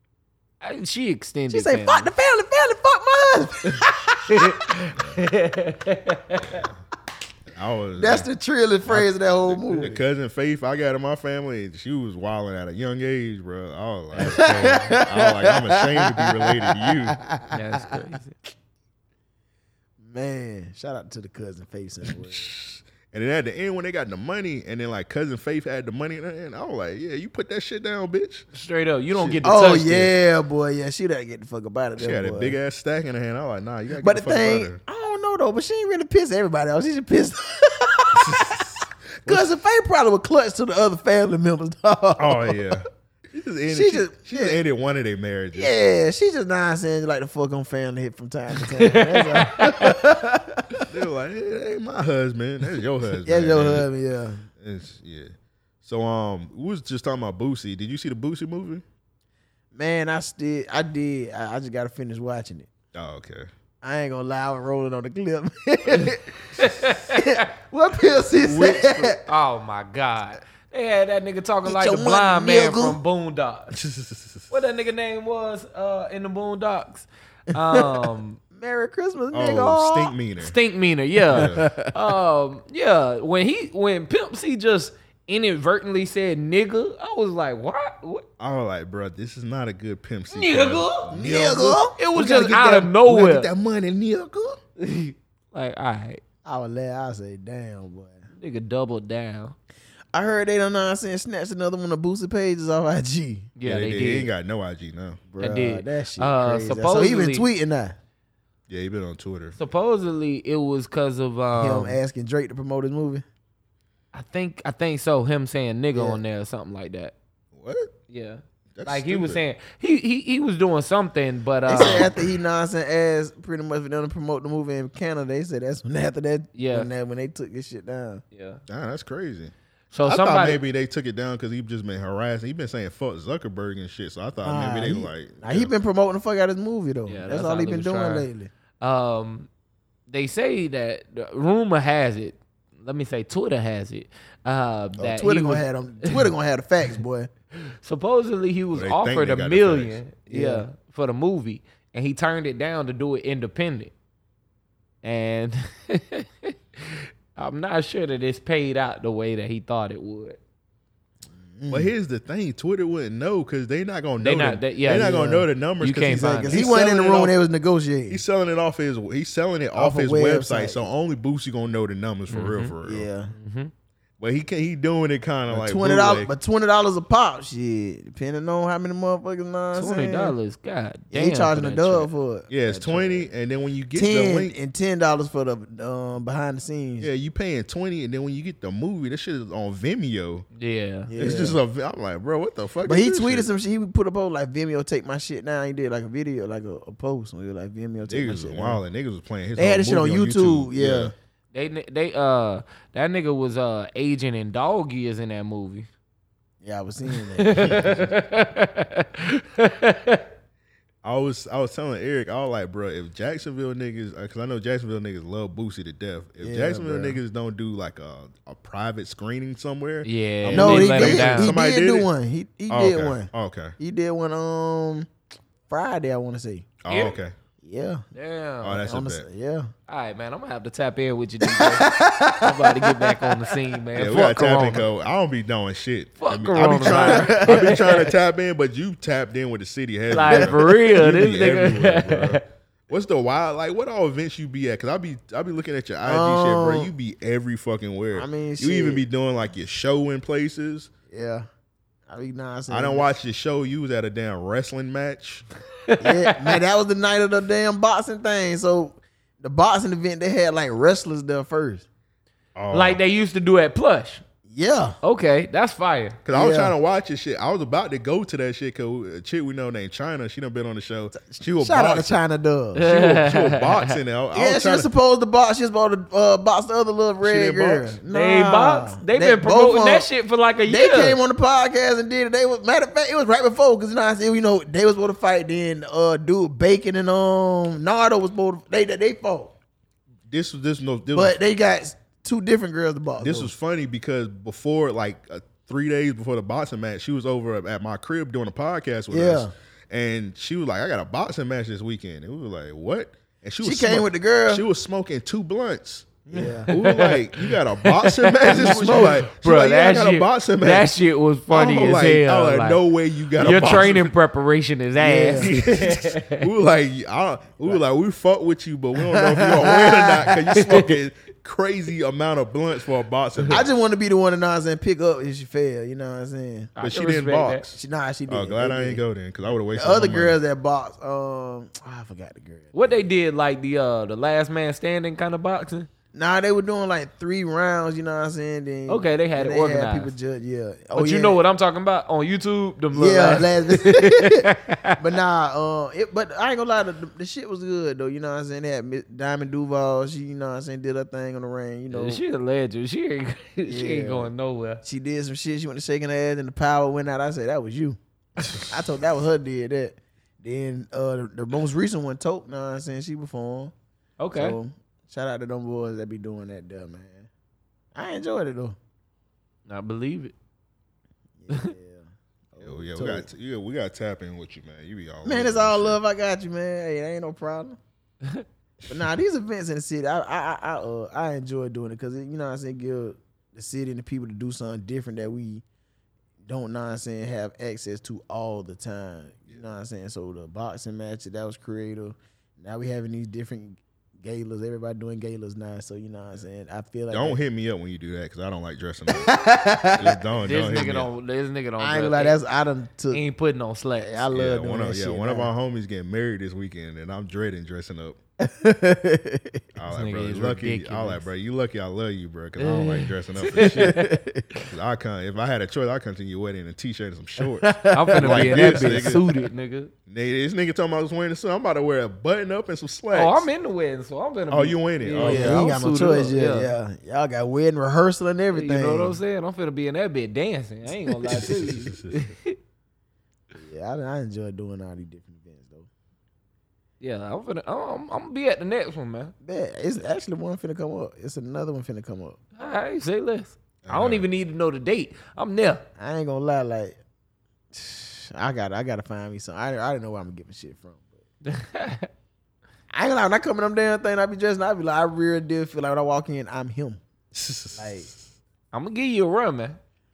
I- she extended. She say, family. "Fuck the family, family, fuck my husband." I was That's the trillest phrase of that whole the movie. cousin Faith I got in my family. She was wilding at a young age, bro. I was like, damn. I was like I'm ashamed to be related to That's crazy. Man, shout out to the cousin face in the world. you. And then at the end when they got the money, and then like cousin Faith had the money, in her hand, I was like, yeah, you put that shit down, bitch. Straight up, you don't get to Oh touch this. yeah, boy, yeah, she done get the fuck up out of She had there. a boy. big ass stack in her hand. I was like, nah, you got. but the get fuck out of thing, here. I don't know though. But she ain't really pissed everybody else. She just pissed. Cousin Faye probably was clutch to the other family members, dog. Oh yeah. She just ended, She she just- just, she just yeah. ended one of their marriages. Yeah, she just nonsense like the fuck on family hit from time to time. That's, all. They were like, "Hey, that ain't my husband. That's your husband. That's your man." husband, yeah. It's- yeah. So um, we was just talking about Boosie. Did you see the Boosie movie? Man, I still, I did. I, I just gotta finish watching it. Oh, okay. I ain't gonna lie, I was rolling on the clip. what PLC said? Oh my god. They had that nigga talking Get like your the blind money, man nigga. from Boondocks. what that nigga name was uh, in the Boondocks? Um, Merry Christmas, nigga. Oh, stink meaner. Stink meaner, yeah. um, yeah. When he when Pimp C just inadvertently said nigga, I was like, what? what? I was like, bro, this is not a good pimp. C product. Nigga? Nigga. It We was gotta just get out that- of we gotta nowhere. Get that money, nigga. Like, all right, I would laugh. I say, damn, boy. nigga, double down. I heard they done nonsense snatched another one of Boosie Pages off IG. Yeah, they, did. He did. ain't got no IG now. Bruh, did. That shit Uh, crazy. so he been supposedly- tweeting that. Yeah, he been on Twitter. Supposedly, it was because of Him um, asking Drake to promote his movie. I think I think so. Him saying nigga Yeah. on there or something like that. What? Yeah. That's like he was stupid. saying he he he was doing something, but They uh, said after he nonsense asked pretty much for them to promote the movie in Canada, they said that's when after that, Yeah. when, that when they took this shit down. yeah. Nah, that's crazy. So I thought somebody maybe they took it down because he just been harassing. He been saying fuck Zuckerberg and shit. So I thought Nah, maybe they he- like. Now, he been promoting the fuck out of his movie though. Yeah, that's, that's all how he they been was doing trying. lately. um they say that rumor has it. Let me say Twitter has it. Uh, that Twitter he gonna was, have them. Twitter gonna have the facts, boy. supposedly he was They think offered they a got the million, facts. yeah. for the movie, and he turned it down to do it independent. And I'm not sure that it's paid out the way that he thought it would. But here's the thing: Twitter wouldn't know because they're not gonna know. They They not- not, they- yeah, they not you- gonna know the numbers. you can't he's- find Because he's he wasn't in the selling room off- when they was negotiating. He's selling it off his. He's selling it Off off, a his website. website. So only Boosie gonna know the numbers for real, Mm-hmm. Mhm. for real. Yeah. But he can he doing it kind of like twenty dollars, bootleg. but twenty dollars a pop, shit. Depending on how many motherfuckers, nah, $20, god he damn charging for a that dub shit. for it. Yeah, it's twenty, and then when you get the ten link, and ten dollars for the um, behind the scenes. yeah, you paying twenty, and then when you get the movie, that shit is on Vimeo. Yeah, it's Yeah. just a. I'm like, bro, what the fuck? But is he this tweeted shit? some shit. He put a post like Vimeo take my shit now. He did like a video, like a, a post. And we were like Vimeo take Niggas my was shit. wild, and niggas was playing his. They had own this shit on movie YouTube. Yeah. They they uh that nigga was uh aging in dog years in that movie. Yeah, I was seeing that. I was I was telling Eric, I was like, bro, if Jacksonville niggas, because I know Jacksonville niggas love Boosie to death. If Yeah, Jacksonville bro. niggas don't do like a, a private screening somewhere, Yeah. I'm No, gonna he let 'em down. did. He Somebody did do it? one. He he Oh, did okay. one. Oh, okay. He did one um Friday. I want to say. Oh, Yeah. okay. Yeah. Damn. Oh, that's a On the- bet. Yeah. All right, man. I'm gonna have to tap in with you. DJ. I'm about to get back on the scene, man. Yeah, we gotta Fuck tap in. Corona. Cause I don't be doing shit. I Fuck mean, I Corona, be trying. man. I be trying to tap in, but you tapped in with the city has. Like, for real, this nigga- What's the wild? Like, what all events you be at? Cause I be I be looking at your IG shit, bro. Um, You be every fucking where. I mean, you shit. even be doing like your show in places. Yeah. I mean, nah, I don't watch your show. You was at a damn wrestling match. yeah, man, that was the night of the damn boxing thing. So the boxing event they had like wrestlers there first. Oh. Like they used to do at Plush. Yeah. Okay, that's fire. Cause I was Yeah. trying to watch this shit. I was about to go to that shit. Cause a chick we know named China, she done been on the show. She was Shout out to boxing. China Dub. She was, she was boxing. I, I yeah, was she trying was to, supposed to box. She was supposed to uh, box the other little red didn't girl. box? They box. They been both promoting of that them- shit for like a They year. came on the podcast and did it. They was matter of fact, it was right before because you know I said you know they was supposed to fight. Then uh, dude Bacon and um Nardo was supposed to, they they- they fought, this was this no. This was but they got two different girls to box. This though. was funny because before, like uh, three days before the boxing match, she was over at my crib doing a podcast with Yeah. us, and she was like, "I got a boxing match this weekend." And we were like, "What?" And she She was came smo- with the girl. She was smoking two blunts. Yeah. We were like, "You got a boxing match this weekend?" She like, she Bro, like, yeah, I that got shit, a boxing match. that shit was funny I was as like, I hell. was like, like, "No way, you got a your boxing training preparation is ass. we were like, I, we were like, we fuck with you, but we don't know if you're aware or not because you smoking crazy amount of blunts for a boxing match. I just want to be the one that know what I'm saying pick up if she fail. You know what I'm saying? But she can didn't respect that. box. She nah, she did. Oh, glad I ain't go then, because I would have The wasted. other my money. girls that box, um, I forgot the girl. What they did, like the uh the last man standing kind of boxing. Nah, they were doing like three rounds. You know what I'm saying? Then Okay, they had then it Had organized. people judge, yeah. Oh, But you yeah. know what I'm talking about on YouTube. Them little Yeah, ass- last- but nah, uh, it, but I ain't gonna lie, the, the shit was good though. You know what I'm saying? They had Miss Diamond Duval, she, you know what I'm saying, did her thing on the ring. You know, she a legend. She ain't she Yeah. ain't going nowhere. She did some shit. She went to shaking her ass, and the power went out. I said that was you. I told that was her did that. Then uh, the, the most recent one, Tote, know what I'm saying she performed. Okay. So, shout out to them boys that be doing that, there, man. I enjoyed it though. I believe it. Oh yeah, So- we got yeah, we got to tap in with you, man. You be all Man, over it's this all shit. love. I got you, man. Hey, it ain't no problem. but nah, these events in the city, I I I, I, uh, I enjoy doing it because you know what I'm saying give the city and the people to do something different that we don't know what I'm saying have access to all the time. You know what I'm saying? So the boxing match that was creative. Now we having these different galas. Everybody doing galas now. So you know what I'm saying. I feel like Don't that- hit me up when you do that because I don't like dressing up. Just don't. This don't hit me nigga up. don't. This nigga don't. I ain't dress. like that's I done took. He ain't putting on slacks. I love Yeah, doing one that of, yeah, shit. one of now. our homies getting married this weekend, and I'm dreading dressing up. I was nigga like, bro, is you lucky. I was like, ridiculous. bro, you lucky. I love you, bro, because I don't like dressing up for shit. 'Cause I can If I had a choice, I'd come to your wedding in a t-shirt and some shorts. I'm finna Like be in that this, bitch nigga. suited, nigga. Nigga, this nigga talking about I was wearing a suit. I'm about to wear a button up and some slacks. Oh, I'm in the wedding, so I'm finna. Oh, be, you in it. Yeah, Yeah, Oh, okay. you I'm ain't got no suited choice up, yet. Yeah. y'all got wedding rehearsal and everything. You know what I'm saying? I'm finna be in that bitch dancing. I ain't gonna lie to you. Yeah, I, I enjoy doing all these different events though. yeah, I'm finna. I'm, I'm gonna be at the next one, man. Man, it's actually one finna come up. It's another one finna come up. All right, say less. I don't even need to know the date. I'm there. I ain't gonna lie, like I got to I gotta find me some. I I don't know where I'm gonna get my shit from. I ain't gonna lie, when I come in them damn thing, I be dressing, I be like, I really do feel like when I walk in, I'm him. like, I'm gonna give you a run, man.